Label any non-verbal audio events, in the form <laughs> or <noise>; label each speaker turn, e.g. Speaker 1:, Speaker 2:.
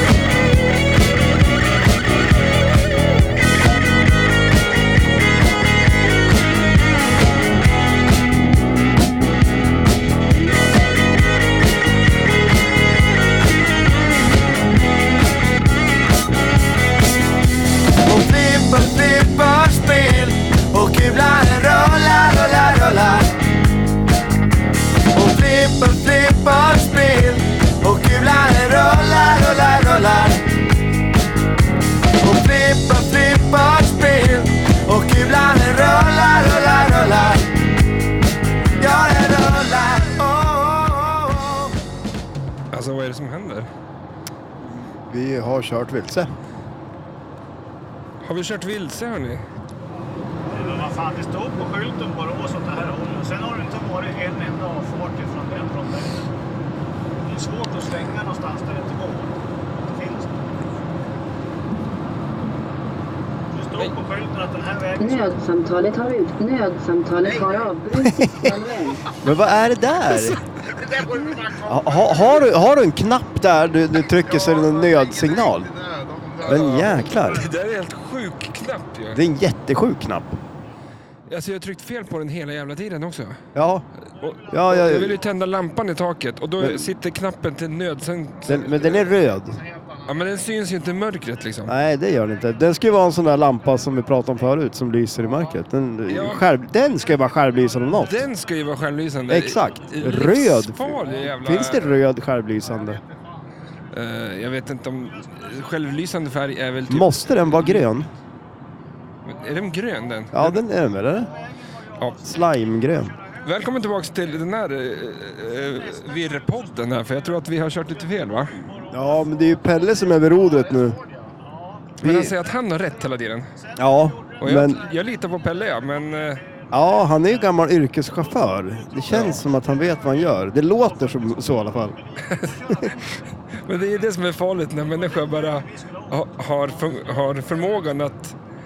Speaker 1: Och flipper, flipper spel Och kulan rullar, rullar, rullar Och flipper, flipper spel Och kulan rullar, rullar, rullar Och flipper, flipper spel Och kulan rullar, rullar, rullar Ja, den rullar oh, oh, oh, oh.
Speaker 2: Alltså vad är det som händer?
Speaker 3: Vi har kört vilse.
Speaker 2: Har vi kört vilse hörni?
Speaker 4: Men vad fan, det stod på skylten Borås åt det här hållet. Sen har det inte varit en enda avfart ifrån den rondellen. Det är svårt att svänga någonstans där det inte går. Det finns Det stod på skylten att den här vägen...
Speaker 5: Nödsamtalet har, ut, nödsamtalet har avbrutits manuellt.
Speaker 3: Men vad är <laughs> det där?
Speaker 4: Det där var ju bara kvar.
Speaker 3: Ha, ha- har, du, har du en knapp där du, du trycker så är det en nödsignal? Men jäklar.
Speaker 2: Det där är en helt sjuk knapp ju.
Speaker 3: Det är en jättesjuk knapp.
Speaker 2: Alltså jag har tryckt fel på den hela jävla tiden också.
Speaker 3: Ja,
Speaker 2: Och,
Speaker 3: ja,
Speaker 2: Jag vill
Speaker 3: ja.
Speaker 2: ju tända lampan i taket och då
Speaker 3: Men-
Speaker 2: sitter knappen till nödsäng...
Speaker 3: Den, men den är röd.
Speaker 2: Ja men den syns ju inte i mörkret liksom.
Speaker 3: Nej, det gör den inte. Den ska ju vara en sån där lampa som vi pratade om förut som lyser i mörkret. Den,
Speaker 2: Ja.
Speaker 3: själv, den ska ju vara självlysande om något.
Speaker 2: Den ska ju vara självlysande.
Speaker 3: Exakt.
Speaker 2: I- i
Speaker 3: Röd.
Speaker 2: livsfarlig eh, jävla...
Speaker 3: Finns det röd självlysande?
Speaker 2: Eh, jag vet inte om... Självlysande färg är väl typ...
Speaker 3: Måste den vara grön?
Speaker 2: Är den grön den?
Speaker 3: Ja, den är den väl, eller?
Speaker 2: Ja.
Speaker 3: Slimegrön.
Speaker 2: Välkommen tillbaks till den här uh, virrpodden här, för jag tror att vi har kört lite fel va?
Speaker 3: Ja, men det är ju Pelle som är vid rodret nu.
Speaker 2: Men han
Speaker 3: Vi-
Speaker 2: säger att han har rätt hela tiden.
Speaker 3: Ja,
Speaker 2: Och jag,
Speaker 3: men
Speaker 2: jag litar på Pelle ja, men... eh,
Speaker 3: ja, han är ju gammal yrkeschaufför. Det känns som att han vet vad han gör. Det låter som så i alla fall.
Speaker 2: Men det är ju det som är farligt när människor bara ha, har, fun- har förmågan att,